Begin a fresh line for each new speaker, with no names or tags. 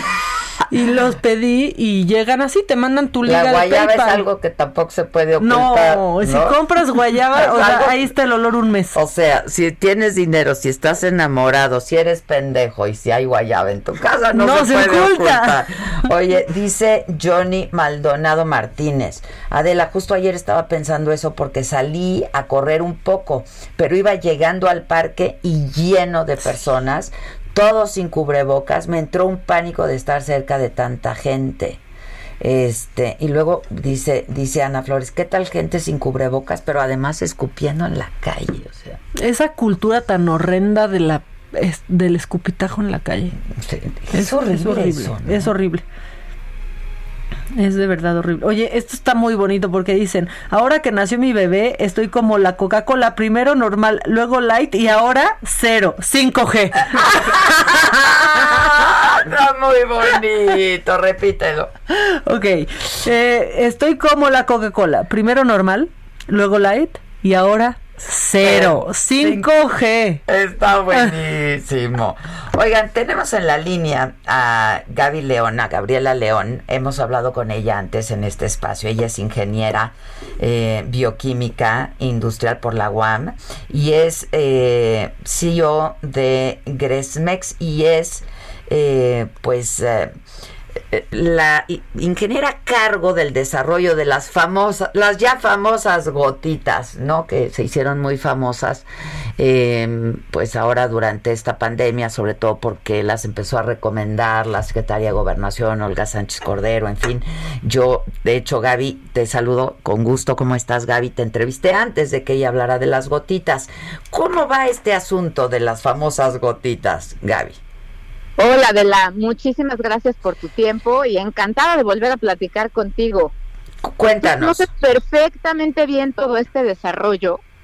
y los pedí y llegan así, te mandan tu liga
La
de
guayaba es algo que tampoco se puede ocultar.
No, si compras guayaba, o sea, ahí está el olor un mes.
O sea, si tienes dinero, si estás enamorado, si eres pendejo y si hay guayaba en tu casa, no,
No
se,
se
puede
oculta.
ocultar. Oye, dice Johnny Maldonado Martínez. Adela, justo ayer estaba pensando eso porque salí a correr un poco, pero iba llegando al parque y lleno de personas, todos sin cubrebocas. Me entró un pánico de estar cerca de tanta gente. Este, y luego dice, dice Ana Flores, ¿qué tal gente sin cubrebocas, pero además escupiendo en la calle? O sea,
Esa cultura tan horrenda de la es- del escupitajo en la calle.
es horrible
Es horrible.
eso, ¿no?
Es horrible. Es de verdad horrible. Oye, esto está muy bonito porque dicen, ahora que nació mi bebé, estoy como la Coca-Cola, primero normal, luego light y ahora cero, 5G.
Está muy bonito, repítelo.
ok, eh, estoy como la Coca-Cola, primero normal, luego light y ahora cero, 5G.
Está buenísimo. Oigan, tenemos en la línea a Gaby León, a Gabriela León. Hemos hablado con ella antes en este espacio. Ella es ingeniera eh, bioquímica industrial por la UAM y es eh, CEO de Gresmex y es, eh, pues, eh, la i- ingeniera cargo del desarrollo de las famosas, las ya famosas gotitas, ¿no? Que se hicieron muy famosas, eh, pues ahora durante esta pandemia, sobre todo porque las empezó a recomendar la secretaria de Gobernación, Olga Sánchez Cordero, en fin. Yo, de hecho, Gaby, te saludo con gusto. ¿Cómo estás, Gaby? Te entrevisté antes de que ella hablara de las gotitas. ¿Cómo va este asunto de las famosas gotitas, Gaby?
Hola, Adela, muchísimas gracias por tu tiempo y encantada de volver a platicar contigo.
Cuéntanos.
Conoces perfectamente bien todo este desarrollo.